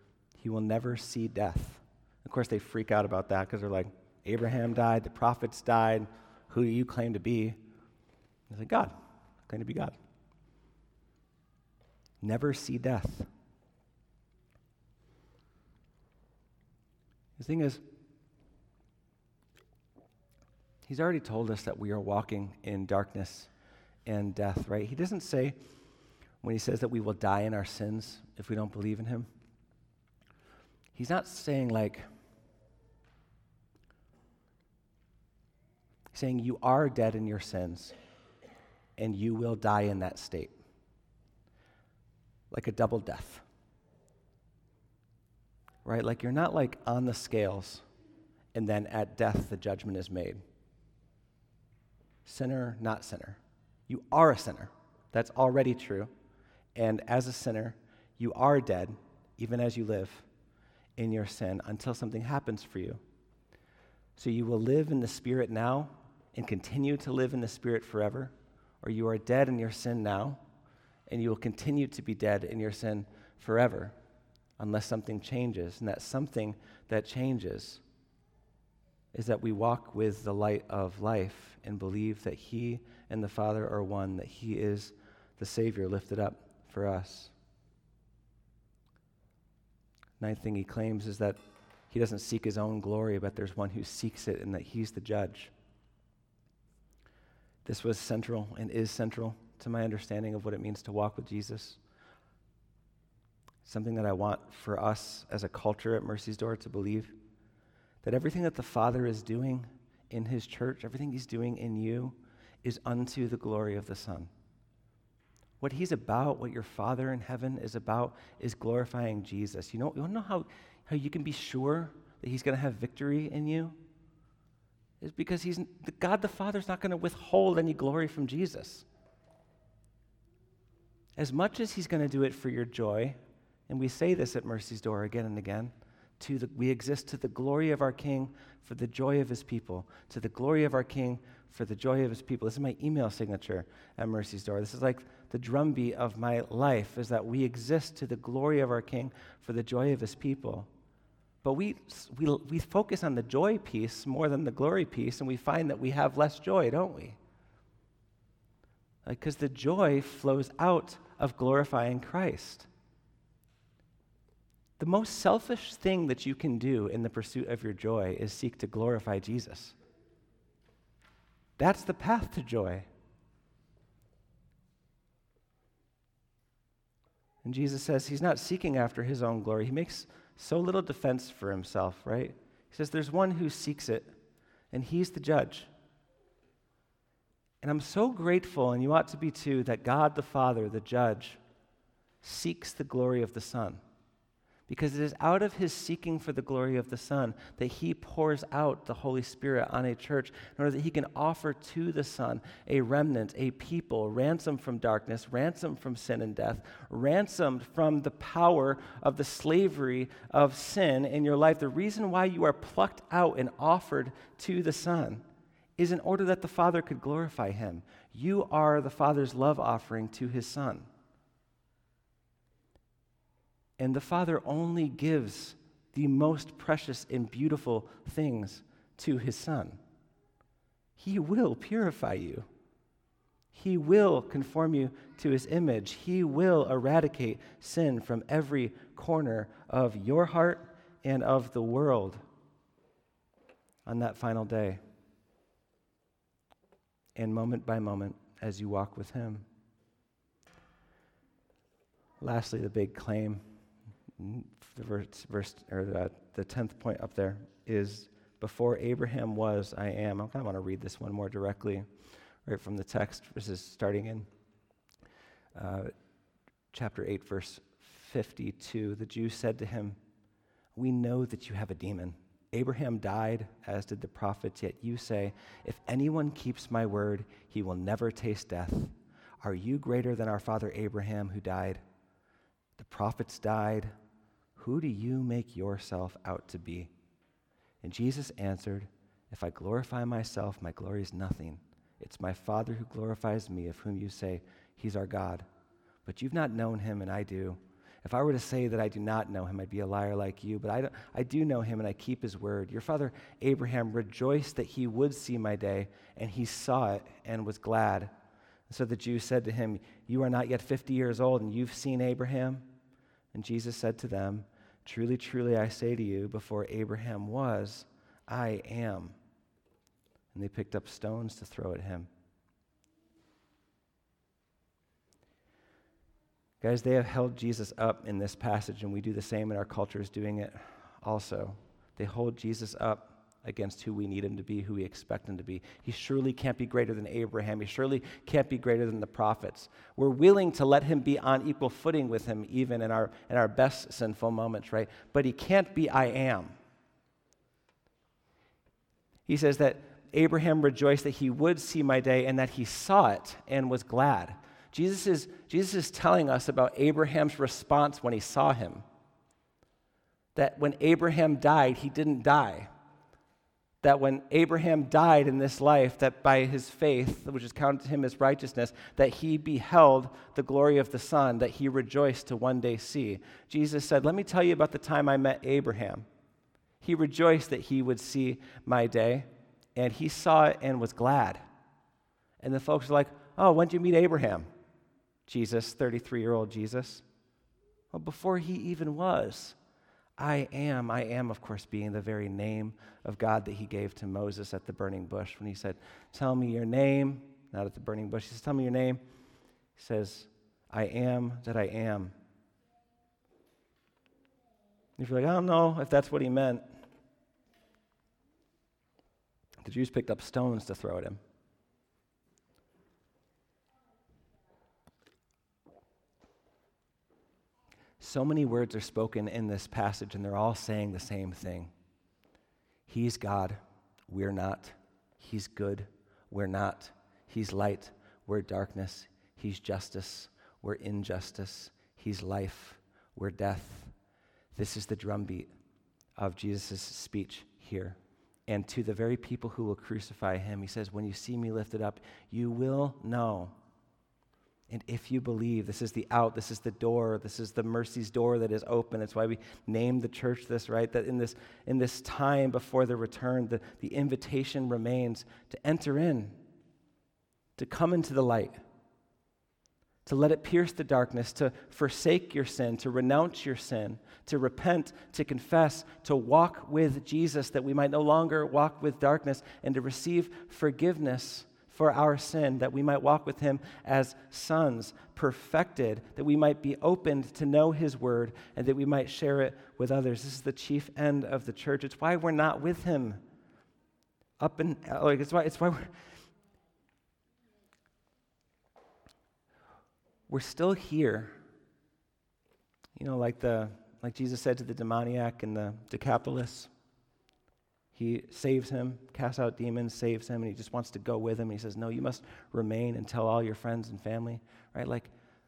he will never see death. Of course, they freak out about that because they're like, Abraham died, the prophets died. Who do you claim to be? He's like, God. I claim to be God. Never see death. The thing is, he's already told us that we are walking in darkness and death, right? He doesn't say, when he says that we will die in our sins if we don't believe in him, he's not saying, like, saying you are dead in your sins and you will die in that state. Like a double death. Right? Like you're not like on the scales and then at death the judgment is made. Sinner, not sinner. You are a sinner. That's already true. And as a sinner, you are dead, even as you live in your sin, until something happens for you. So you will live in the Spirit now and continue to live in the Spirit forever, or you are dead in your sin now, and you will continue to be dead in your sin forever, unless something changes. And that something that changes is that we walk with the light of life and believe that He and the Father are one, that He is the Savior lifted up for us. Ninth thing he claims is that he doesn't seek his own glory, but there's one who seeks it and that he's the judge. This was central and is central to my understanding of what it means to walk with Jesus. Something that I want for us as a culture at Mercy's Door to believe that everything that the Father is doing in his church, everything he's doing in you, is unto the glory of the Son. What he's about, what your Father in heaven is about, is glorifying Jesus. You know, you want to know how, how you can be sure that he's going to have victory in you? Is because he's God the Father's not going to withhold any glory from Jesus. As much as he's going to do it for your joy, and we say this at Mercy's Door again and again, to the, we exist to the glory of our King for the joy of his people, to the glory of our King for the joy of his people. This is my email signature at Mercy's Door. This is like the drumbeat of my life is that we exist to the glory of our King for the joy of his people. But we, we, we focus on the joy piece more than the glory piece, and we find that we have less joy, don't we? Because like, the joy flows out of glorifying Christ. The most selfish thing that you can do in the pursuit of your joy is seek to glorify Jesus. That's the path to joy. And Jesus says he's not seeking after his own glory. He makes so little defense for himself, right? He says there's one who seeks it, and he's the judge. And I'm so grateful, and you ought to be too, that God the Father, the judge, seeks the glory of the Son because it is out of his seeking for the glory of the Son that he pours out the Holy Spirit on a church in order that he can offer to the Son a remnant, a people, ransomed from darkness, ransomed from sin and death, ransomed from the power of the slavery of sin in your life. The reason why you are plucked out and offered to the Son is in order that the Father could glorify him. You are the Father's love offering to his Son. And the Father only gives the most precious and beautiful things to his Son. He will purify you. He will conform you to his image. He will eradicate sin from every corner of your heart and of the world on that final day. And moment by moment as you walk with him. Lastly, the big claim, the verse, verse or the, the tenth point up there is before Abraham was, I am. I kind of want to read this one more directly, right from the text. This is starting in uh, chapter 8, verse 52. The Jews said to him, We know that you have a demon. Abraham died, as did the prophets, yet you say, If anyone keeps my word, he will never taste death. Are you greater than our father Abraham, who died? The prophets died. Who do you make yourself out to be? And Jesus answered, If I glorify myself, my glory is nothing. It's my Father who glorifies me, of whom you say, He's our God. But you've not known him, and I do. If I were to say that I do not know him, I'd be a liar like you. But I, I do know him, and I keep his word. Your father Abraham rejoiced that he would see my day, and he saw it and was glad. so the Jews said to him, You are not yet 50 years old, and you've seen Abraham? And Jesus said to them, Truly, truly, I say to you, before Abraham was, I am. And they picked up stones to throw at him. Guys, they have held Jesus up in this passage, and we do the same in our cultures, doing it also. They hold Jesus up against who we need him to be, who we expect him to be. He surely can't be greater than Abraham. He surely can't be greater than the prophets. We're willing to let him be on equal footing with him, even in our, in our best sinful moments, right? But he can't be I am. He says that Abraham rejoiced that he would see my day and that he saw it and was glad. Jesus is, Jesus is telling us about Abraham's response when he saw him. That when Abraham died, he didn't die that when Abraham died in this life, that by his faith, which is counted to him as righteousness, that he beheld the glory of the Son, that he rejoiced to one day see. Jesus said, Let me tell you about the time I met Abraham. He rejoiced that he would see my day, and he saw it and was glad. And the folks are like, Oh, when did you meet Abraham? Jesus, 33 year old Jesus. Well, before he even was. I am, I am, of course, being the very name of God that he gave to Moses at the burning bush when he said, Tell me your name, not at the burning bush. He says, Tell me your name. He says, I am that I am. If you're like, I don't know if that's what he meant, the Jews picked up stones to throw at him. So many words are spoken in this passage, and they're all saying the same thing He's God, we're not. He's good, we're not. He's light, we're darkness. He's justice, we're injustice. He's life, we're death. This is the drumbeat of Jesus' speech here. And to the very people who will crucify him, he says, When you see me lifted up, you will know and if you believe, this is the out, this is the door, this is the mercy's door that is open. That's why we named the church this, right? That in this, in this time before the return, the, the invitation remains to enter in, to come into the light, to let it pierce the darkness, to forsake your sin, to renounce your sin, to repent, to confess, to walk with Jesus, that we might no longer walk with darkness, and to receive forgiveness for our sin, that we might walk with him as sons, perfected, that we might be opened to know his word, and that we might share it with others. This is the chief end of the church. It's why we're not with him. Up and like it's why it's why we're we're still here. You know, like the like Jesus said to the demoniac and the Decapolis. He saves him, casts out demons, saves him, and he just wants to go with him. He says, No, you must remain and tell all your friends and family, right? Like,